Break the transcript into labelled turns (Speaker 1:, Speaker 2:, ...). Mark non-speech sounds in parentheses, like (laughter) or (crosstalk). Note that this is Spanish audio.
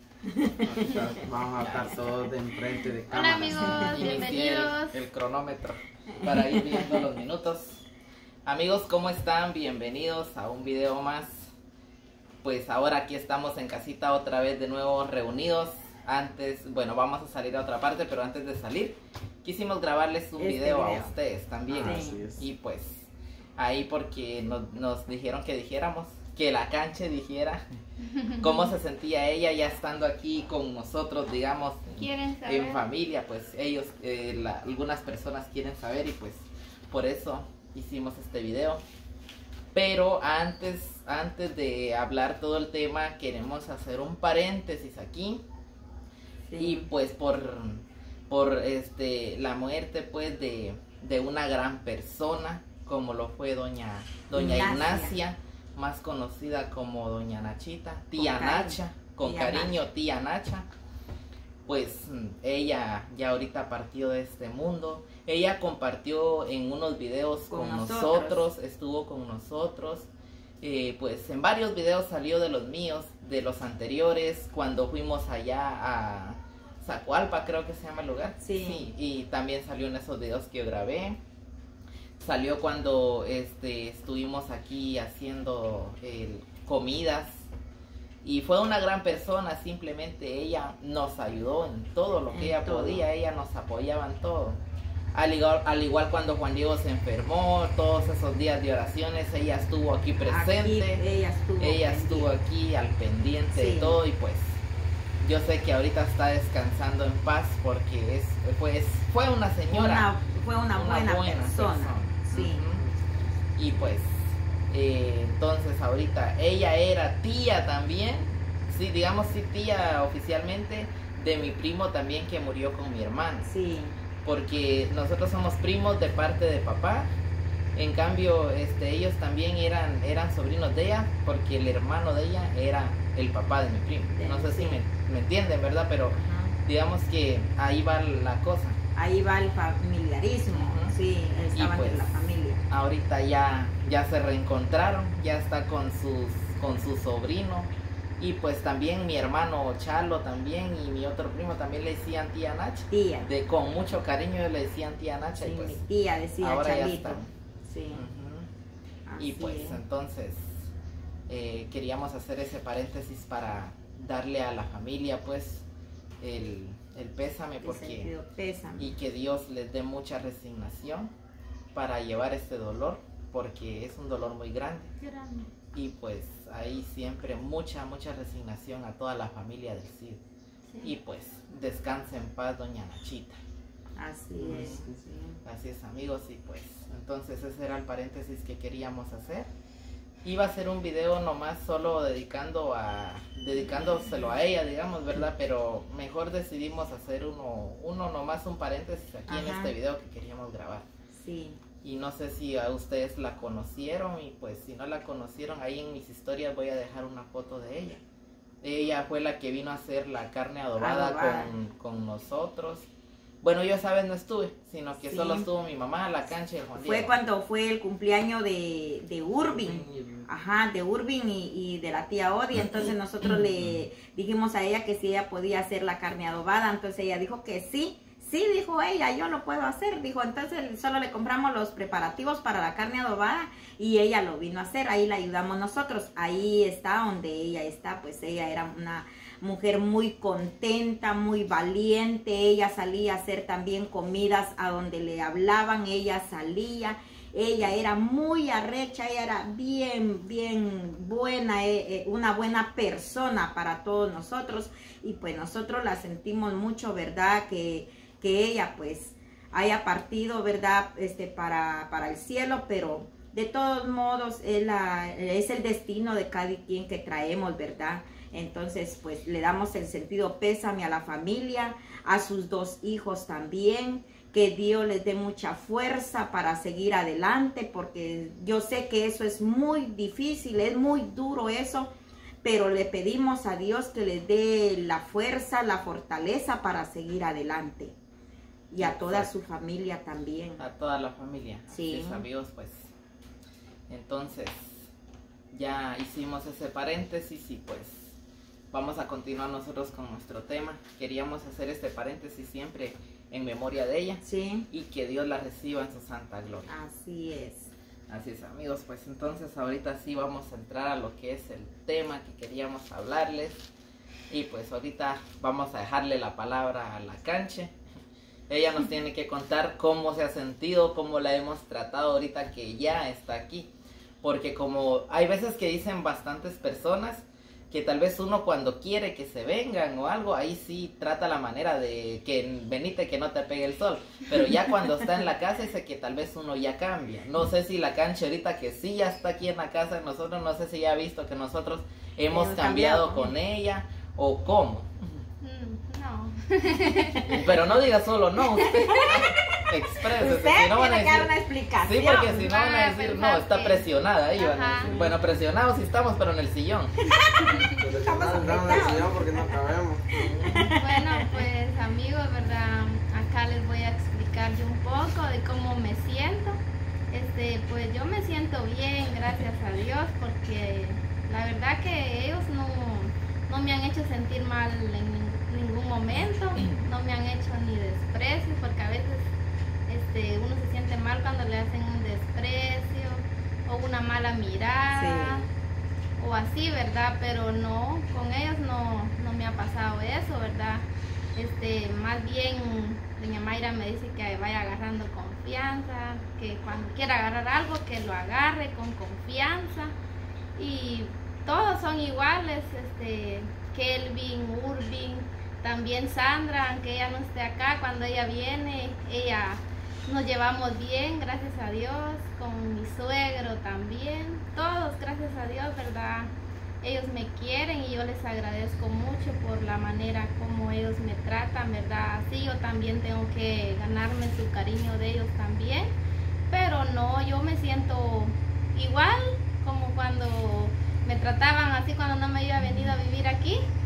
Speaker 1: (laughs)
Speaker 2: Vamos a estar todos de enfrente de
Speaker 3: Hola
Speaker 2: cámara.
Speaker 3: amigos,
Speaker 1: Inicié
Speaker 3: bienvenidos.
Speaker 1: El, el cronómetro para ir viendo los minutos. Amigos, ¿cómo están? Bienvenidos a un video más. Pues ahora aquí estamos en casita otra vez de nuevo reunidos. Antes, bueno, vamos a salir a otra parte, pero antes de salir, quisimos grabarles un
Speaker 4: Este
Speaker 1: video, a ustedes también.
Speaker 2: Ah, así es.
Speaker 1: Y pues ahí porque nos, nos dijeron que dijéramos, que la cancha dijera cómo se sentía ella ya estando aquí con nosotros, digamos,
Speaker 3: ¿Quieren saber?
Speaker 1: en familia, pues ellos, eh, la- algunas personas quieren saber y pues por eso hicimos este video. Pero antes, antes de hablar todo el tema, queremos hacer un paréntesis aquí
Speaker 4: Sí.
Speaker 1: y pues por, por este, la muerte pues de, de una gran persona como lo fue doña, doña
Speaker 4: Ignacia.
Speaker 1: Ignacia, más conocida como doña Nachita, tía Nacha, con
Speaker 4: tía
Speaker 1: cariño tía Nacha. Pues mm, ella ya ahorita partió de este mundo. Ella compartió en unos videos con,
Speaker 4: Con
Speaker 1: nosotros.
Speaker 4: nosotros.
Speaker 1: estuvo con nosotros. Eh, pues en varios videos salió de los míos, de los anteriores, cuando fuimos allá a Zacualpa, creo que se llama el lugar.
Speaker 4: Sí.
Speaker 1: y también salió en esos videos que yo grabé. Salió cuando este, estuvimos aquí haciendo el- comidas. Y fue una gran persona, simplemente ella nos ayudó en todo lo que
Speaker 4: En
Speaker 1: ella
Speaker 4: todo.
Speaker 1: podía, ella nos apoyaba en todo. Al igual, al igual cuando Juan Diego se enfermó, todos esos días de oraciones, ella estuvo aquí presente.
Speaker 4: Aquí ella estuvo.
Speaker 1: Ella estuvo aquí al pendiente de
Speaker 4: Sí.
Speaker 1: todo y pues yo sé que ahorita está descansando en paz porque es, fue, es- fue una señora.
Speaker 4: Una- fue una, buena, persona. Sí.
Speaker 1: Y pues, eh, entonces ahorita ella era tía también, sí, digamos sí tía oficialmente de mi primo también que murió con mi hermano
Speaker 4: Sí.
Speaker 1: porque nosotros somos primos de parte de papá. En cambio, este, ellos también eran, eran sobrinos de ella, porque el hermano de ella era el papá de mi primo. No sé si me, me entienden, ¿verdad? Pero
Speaker 4: Ajá.
Speaker 1: digamos que ahí va la cosa.
Speaker 4: Ahí va el familiarismo. Sí, estaban
Speaker 1: pues,
Speaker 4: en la familia.
Speaker 1: Ahorita ya, ya se reencontraron, ya está con sus, con su sobrino. Y pues también mi hermano Chalo también y mi otro primo también le decían tía Nacha.
Speaker 4: Tía.
Speaker 1: De, con mucho cariño le decían tía Nacha
Speaker 4: Sí,
Speaker 1: y pues
Speaker 4: mi tía decía
Speaker 1: ahora ya están.
Speaker 4: Sí.
Speaker 1: Y pues
Speaker 4: es.
Speaker 1: entonces eh, queríamos hacer ese paréntesis para darle a la familia pues el, el pésame porque
Speaker 4: pésame.
Speaker 1: y que Dios les dé mucha resignación para llevar este dolor porque es un dolor muy grande
Speaker 3: Grande.
Speaker 1: y pues ahí siempre mucha mucha resignación a toda la familia del Cid
Speaker 3: Sí.
Speaker 1: y pues descanse en paz doña Nachita
Speaker 4: Así es.
Speaker 2: Sí,
Speaker 4: sí.
Speaker 1: Así es amigos y pues entonces ese era el paréntesis que queríamos hacer. Iba a ser un video nomás solo dedicando a dedicándoselo a ella, digamos, ¿verdad? Pero mejor decidimos hacer uno uno nomás un paréntesis aquí en este video que queríamos grabar.
Speaker 4: Sí.
Speaker 1: Y no sé si a ustedes la conocieron y pues si no la conocieron, ahí en mis historias voy a dejar una foto de ella. Ella fue la que vino a hacer la carne adobada,
Speaker 4: Adobada.
Speaker 1: Con, con nosotros. Bueno, yo esa vez no estuve, sino que
Speaker 4: Sí.
Speaker 1: solo estuvo mi mamá, la cancha y el Juan
Speaker 4: Fue cuando fue el cumpleaños de, de Urbin. Ajá, de Urbin y, y de la tía Odi. Entonces nosotros le dijimos a ella que si ella podía hacer la carne adobada. Entonces ella dijo que sí. Sí, dijo ella, yo lo puedo hacer. Dijo, entonces solo le compramos los preparativos para la carne adobada y ella lo vino a hacer. Ahí la ayudamos nosotros. Ahí está donde ella está. Pues ella era una mujer muy contenta, muy valiente. Ella salía a hacer también comidas a donde le hablaban. Ella salía. Ella era muy arrecha, ella era bien, bien buena, eh, eh, una buena persona para todos nosotros. Y pues nosotros la sentimos mucho, ¿verdad? Que, que ella pues haya partido, ¿verdad? Este, para, para el cielo, pero de todos modos es, la- es el destino de cada quien que traemos, ¿verdad? Entonces, pues le damos el sentido pésame a la familia, a sus dos hijos también, que Dios les dé mucha fuerza para seguir adelante, porque yo sé que eso es muy difícil, es muy duro eso, pero le pedimos a Dios que les dé la fuerza, la fortaleza para seguir adelante. Y a toda su familia también.
Speaker 1: A toda la familia.
Speaker 4: Sí.
Speaker 1: Es, amigos, pues Entonces, ya hicimos ese paréntesis y pues vamos a continuar nosotros con nuestro tema. Queríamos hacer este paréntesis siempre en memoria de ella
Speaker 4: Sí,
Speaker 1: y que Dios la reciba en su santa gloria.
Speaker 4: así es.
Speaker 1: Así es amigos, pues entonces ahorita sí vamos a entrar a lo que es el tema que queríamos hablarles y pues ahorita vamos a dejarle la palabra a la canche. Ella nos tiene que contar cómo se ha sentido, cómo la hemos tratado ahorita que ya está aquí. Porque como hay veces que dicen bastantes personas que tal vez uno cuando quiere que se vengan o algo, ahí sí trata la manera de que venite que no te pegue el sol. Pero ya cuando está en la casa dice que tal vez uno ya cambia. No sé si la cancha ahorita que sí ya está aquí en la casa, nosotros no sé si ya ha visto que nosotros hemos
Speaker 4: Hemos
Speaker 1: cambiado
Speaker 4: cambiado.
Speaker 1: con ella o cómo.
Speaker 3: No.
Speaker 1: Pero no diga solo no, usted exprese, si no van a
Speaker 4: tiene que dar
Speaker 1: decir...
Speaker 4: una explicación.
Speaker 1: Sí, porque si no van a
Speaker 3: Ah,
Speaker 1: decir, no, está presionada ahí, van a decir. Bueno, presionados sí estamos, pero en el sillón.
Speaker 2: Pues
Speaker 4: Estamos
Speaker 2: no,
Speaker 4: apretados.
Speaker 2: no, porque no cabemos.
Speaker 3: Bueno, pues amigos, ¿verdad? Acá les voy a explicar yo un poco de cómo me siento. Este, pues yo me siento bien, gracias a Dios, porque la verdad que ellos no, no me han hecho sentir mal en nin- ningún momento, no me han hecho ni desprecio, porque a veces este, uno se siente mal cuando le hacen un desprecio o una mala mirada o así, ¿verdad? Pero no, con ellos no, no me ha pasado eso, ¿verdad? Este, más bien, doña Mayra me dice que vaya agarrando confianza, que cuando quiera agarrar algo, que lo agarre con confianza. Y todos son iguales, este, Kelvin, Urvin, también Sandra, aunque ella no esté acá, cuando ella viene, ella nos llevamos bien, gracias a Dios, con mi suegro también, todos, gracias a Dios, ¿verdad? Ellos me quieren y yo les agradezco mucho por la manera como ellos me tratan, ¿verdad? Así yo también tengo que ganarme su cariño de ellos también, pero no, yo me siento igual como cuando me trataban así cuando no me había venido a vivir aquí.